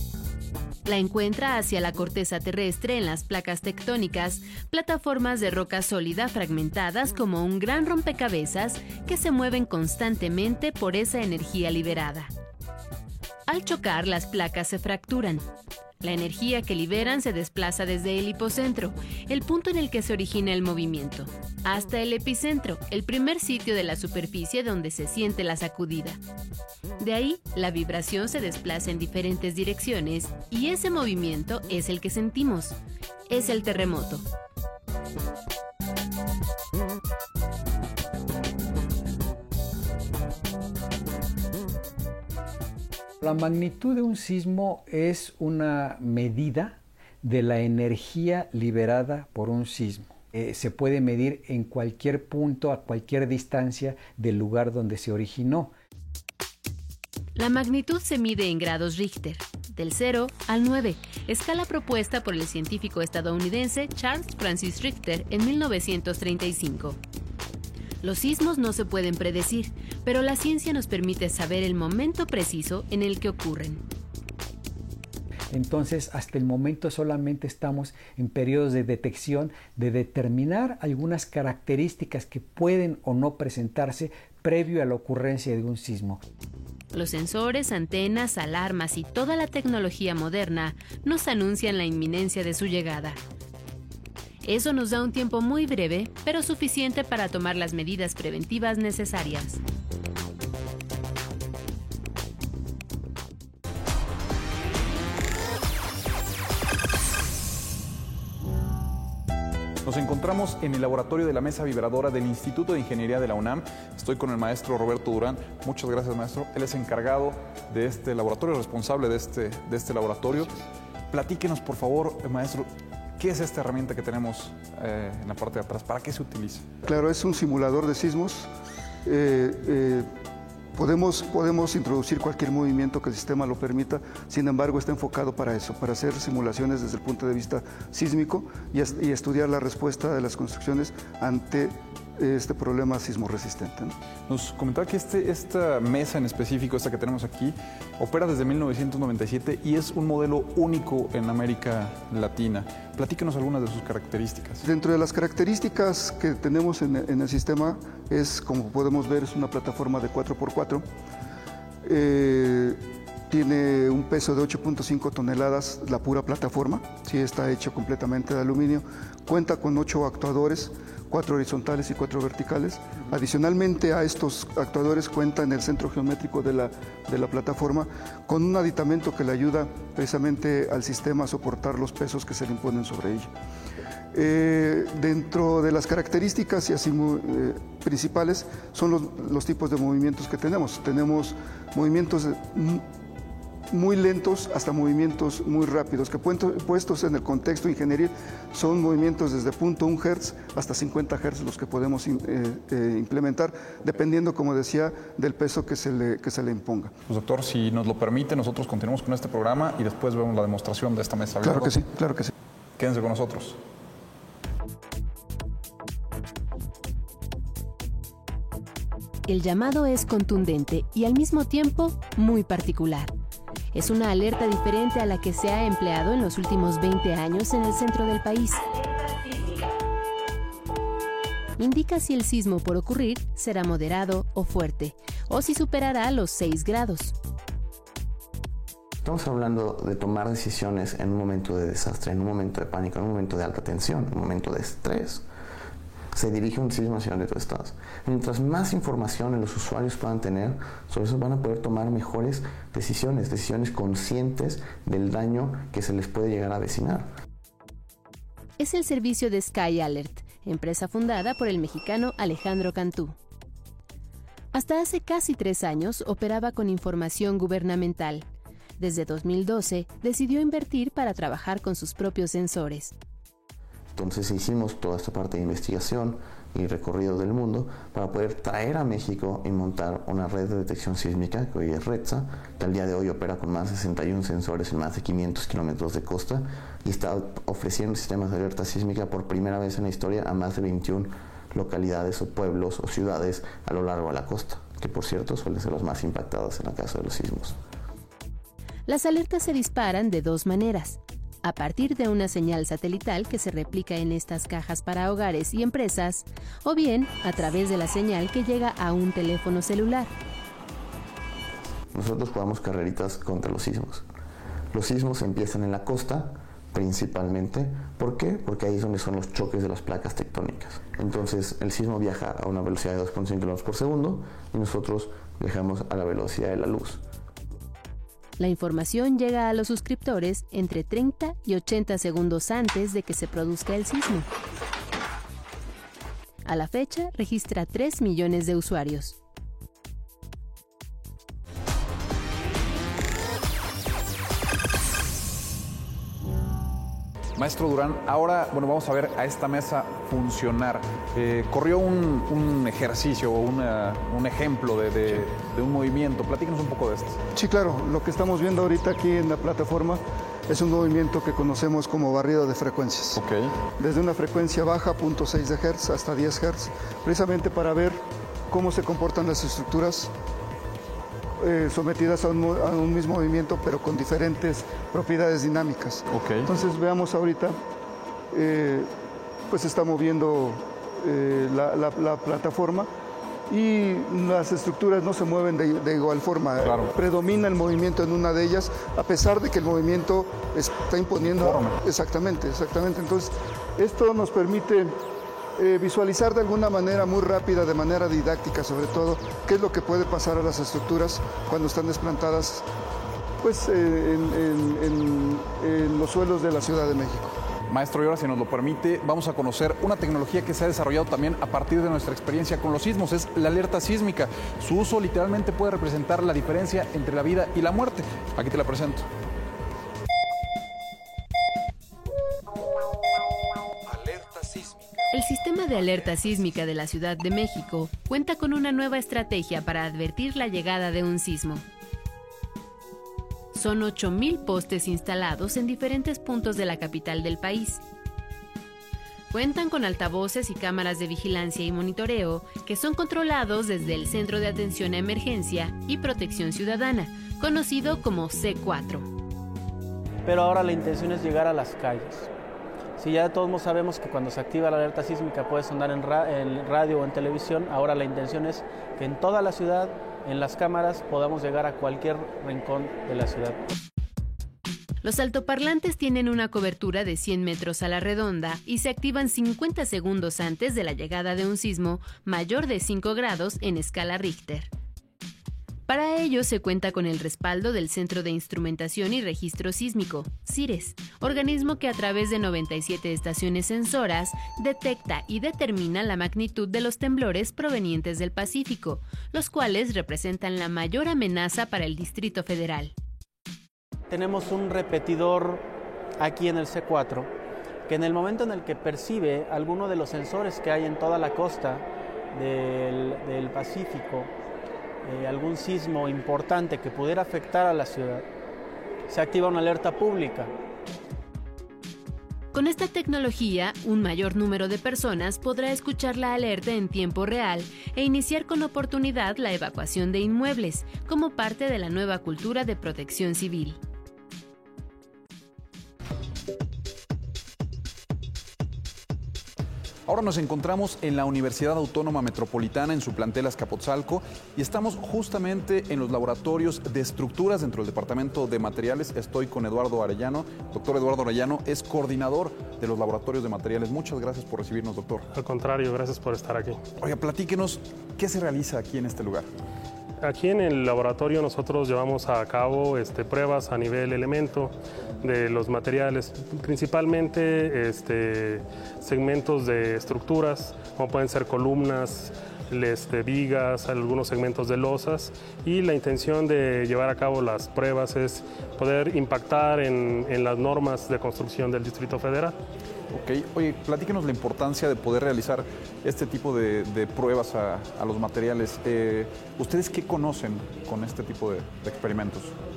La encuentra hacia la corteza terrestre en las placas tectónicas, plataformas de roca sólida fragmentadas como un gran rompecabezas que se mueven constantemente por esa energía liberada. Al chocar, las placas se fracturan. La energía que liberan se desplaza desde el hipocentro, el punto en el que se origina el movimiento, hasta el epicentro, el primer sitio de la superficie donde se siente la sacudida. De ahí, la vibración se desplaza en diferentes direcciones y ese movimiento es el que sentimos. Es el terremoto. La magnitud de un sismo es una medida de la energía liberada por un sismo. Eh, se puede medir en cualquier punto, a cualquier distancia del lugar donde se originó. La magnitud se mide en grados Richter, del 0 al 9, escala propuesta por el científico estadounidense Charles Francis Richter en 1935. Los sismos no se pueden predecir, pero la ciencia nos permite saber el momento preciso en el que ocurren. Entonces, hasta el momento solamente estamos en periodos de detección, de determinar algunas características que pueden o no presentarse previo a la ocurrencia de un sismo. Los sensores, antenas, alarmas y toda la tecnología moderna nos anuncian la inminencia de su llegada. Eso nos da un tiempo muy breve, pero suficiente para tomar las medidas preventivas necesarias. Nos encontramos en el laboratorio de la mesa vibradora del Instituto de Ingeniería de la UNAM. Estoy con el maestro Roberto Durán. Muchas gracias, maestro. Él es encargado de este laboratorio, responsable de este, de este laboratorio. Platíquenos, por favor, maestro, ¿Qué es esta herramienta que tenemos eh, en la parte de atrás? ¿Para qué se utiliza? Claro, es un simulador de sismos. Eh, eh, podemos, podemos introducir cualquier movimiento que el sistema lo permita, sin embargo está enfocado para eso, para hacer simulaciones desde el punto de vista sísmico y, y estudiar la respuesta de las construcciones ante este problema sismo resistente. Nos comentaba que este, esta mesa en específico, esta que tenemos aquí, opera desde 1997 y es un modelo único en América Latina. Platíquenos algunas de sus características. Dentro de las características que tenemos en, el sistema es, como podemos ver, es una plataforma de 4x4. Eh, tiene un peso de 8.5 toneladas la pura plataforma, sí está hecho completamente de aluminio. Cuenta con 8 actuadores cuatro horizontales y cuatro verticales. Adicionalmente a estos actuadores cuenta en el centro geométrico de la, de la plataforma con un aditamento que le ayuda precisamente al sistema a soportar los pesos que se le imponen sobre ella. Eh, dentro de las características y así eh, principales son los, los, tipos de movimientos que tenemos. Tenemos movimientos muy lentos hasta movimientos muy rápidos, que puestos en el contexto ingenieril son movimientos desde 0.1 Hz hasta 50 Hz los que podemos eh, eh, implementar, dependiendo, como decía, del peso que se le, que se le imponga. Pues doctor, si nos lo permite, nosotros continuamos con este programa y después vemos la demostración de esta mesa. Claro que sí, claro que sí. Quédense con nosotros. El llamado es contundente y al mismo tiempo muy particular. Es una alerta diferente a la que se ha empleado en los últimos 20 años en el centro del país. Indica si el sismo por ocurrir será moderado o fuerte, o si superará los 6 grados. Estamos hablando de tomar decisiones en un momento de desastre, en un momento de pánico, en un momento de alta tensión, en un momento de estrés se dirige un sismo hacia donde tú estás. Mientras más información los usuarios puedan tener, sobre eso van a poder tomar mejores decisiones, decisiones conscientes del daño que se les puede llegar a vecinar. Es el servicio de Sky Alert, empresa fundada por el mexicano Alejandro Cantú. Hasta hace casi tres años operaba con información gubernamental. Desde 2012 decidió invertir para trabajar con sus propios sensores. Entonces hicimos toda esta parte de investigación y recorrido del mundo para poder traer a México y montar una red de detección sísmica que hoy es RETSA, que al día de hoy opera con más de 61 sensores en más de 500 kilómetros de costa y está ofreciendo sistemas de alerta sísmica por primera vez en la historia a más de 21 localidades o pueblos o ciudades a lo largo de la costa, que por cierto suelen ser los más impactados en la caso de los sismos. Las alertas se disparan de dos maneras a partir de una señal satelital que se replica en estas cajas para hogares y empresas, o bien a través de la señal que llega a un teléfono celular. Nosotros jugamos carreritas contra los sismos. Los sismos empiezan en la costa, principalmente. ¿Por qué? Porque ahí es donde son los choques de las placas tectónicas. Entonces el sismo viaja a una velocidad de 2.5 km por segundo y nosotros viajamos a la velocidad de la luz. La información llega a los suscriptores entre 30 y 80 segundos antes de que se produzca el sismo. A la fecha registra 3 millones de usuarios. Maestro Durán, ahora bueno, vamos a ver a esta mesa funcionar. Eh, corrió un, ejercicio o un ejemplo de, un movimiento. Platícanos un poco de esto. Sí, claro. Lo que estamos viendo ahorita aquí en la plataforma es un movimiento que conocemos como barrido de frecuencias. Okay. Desde una frecuencia baja, 0.6 de Hz, hasta 10 Hz, precisamente para ver cómo se comportan las estructuras eh, sometidas a un, mismo movimiento, pero con diferentes propiedades dinámicas. Entonces veamos ahorita, eh, pues está moviendo eh, la, plataforma y las estructuras no se mueven de, igual forma. Predomina el movimiento en una de ellas, a pesar de que el movimiento está imponiendo... Exactamente, exactamente. Entonces, esto nos permite eh, visualizar de alguna manera muy rápida, de manera didáctica sobre todo, qué es lo que puede pasar a las estructuras cuando están desplantadas pues, eh, en, los suelos de la Ciudad de México. Maestro, y ahora si nos lo permite, vamos a conocer una tecnología que se ha desarrollado también a partir de nuestra experiencia con los sismos, es la alerta sísmica. Su uso literalmente puede representar la diferencia entre la vida y la muerte. Aquí te la presento. De alerta sísmica de la Ciudad de México cuenta con una nueva estrategia para advertir la llegada de un sismo. Son 8.000 postes instalados en diferentes puntos de la capital del país. Cuentan con altavoces y cámaras de vigilancia y monitoreo que son controlados desde el Centro de Atención a Emergencia y Protección Ciudadana, conocido como C4. Pero ahora la intención es llegar a las calles si ya todos sabemos que cuando se activa la alerta sísmica puede sonar en, en, radio o en televisión, ahora la intención es que en toda la ciudad, en las cámaras, podamos llegar a cualquier rincón de la ciudad. Los altoparlantes tienen una cobertura de 100 metros a la redonda y se activan 50 segundos antes de la llegada de un sismo mayor de 5 grados en escala Richter. Para ello se cuenta con el respaldo del Centro de Instrumentación y Registro Sísmico, CIRES, organismo que a través de 97 estaciones sensoras detecta y determina la magnitud de los temblores provenientes del Pacífico, los cuales representan la mayor amenaza para el Distrito Federal. tenemos un repetidor aquí en el C4 que en el momento en el que percibe alguno de los sensores que hay en toda la costa del, Pacífico, eh, algún sismo importante que pudiera afectar a la ciudad, se activa una alerta pública. Con esta tecnología, un mayor número de personas podrá escuchar la alerta en tiempo real e iniciar con oportunidad la evacuación de inmuebles, como parte de la nueva cultura de protección civil. Ahora nos encontramos en la Universidad Autónoma Metropolitana en su plantel Azcapotzalco y estamos justamente en los laboratorios de estructuras dentro del Departamento de Materiales. Estoy con Eduardo Arellano. Doctor Eduardo Arellano es coordinador de los laboratorios de materiales. Muchas gracias por recibirnos, doctor. Al contrario, gracias por estar aquí. Oiga, platíquenos, ¿qué se realiza aquí en este lugar? Aquí en el laboratorio nosotros llevamos a cabo este, pruebas a nivel elemento de los materiales, principalmente este, segmentos de estructuras, como pueden ser columnas, este, vigas, algunos segmentos de losas y la intención de llevar a cabo las pruebas es poder impactar en, en las normas de construcción del Distrito Federal. Ok, oye, platíquenos la importancia de poder realizar este tipo de, pruebas a, los materiales. Eh, ¿Ustedes qué conocen con este tipo de, experimentos?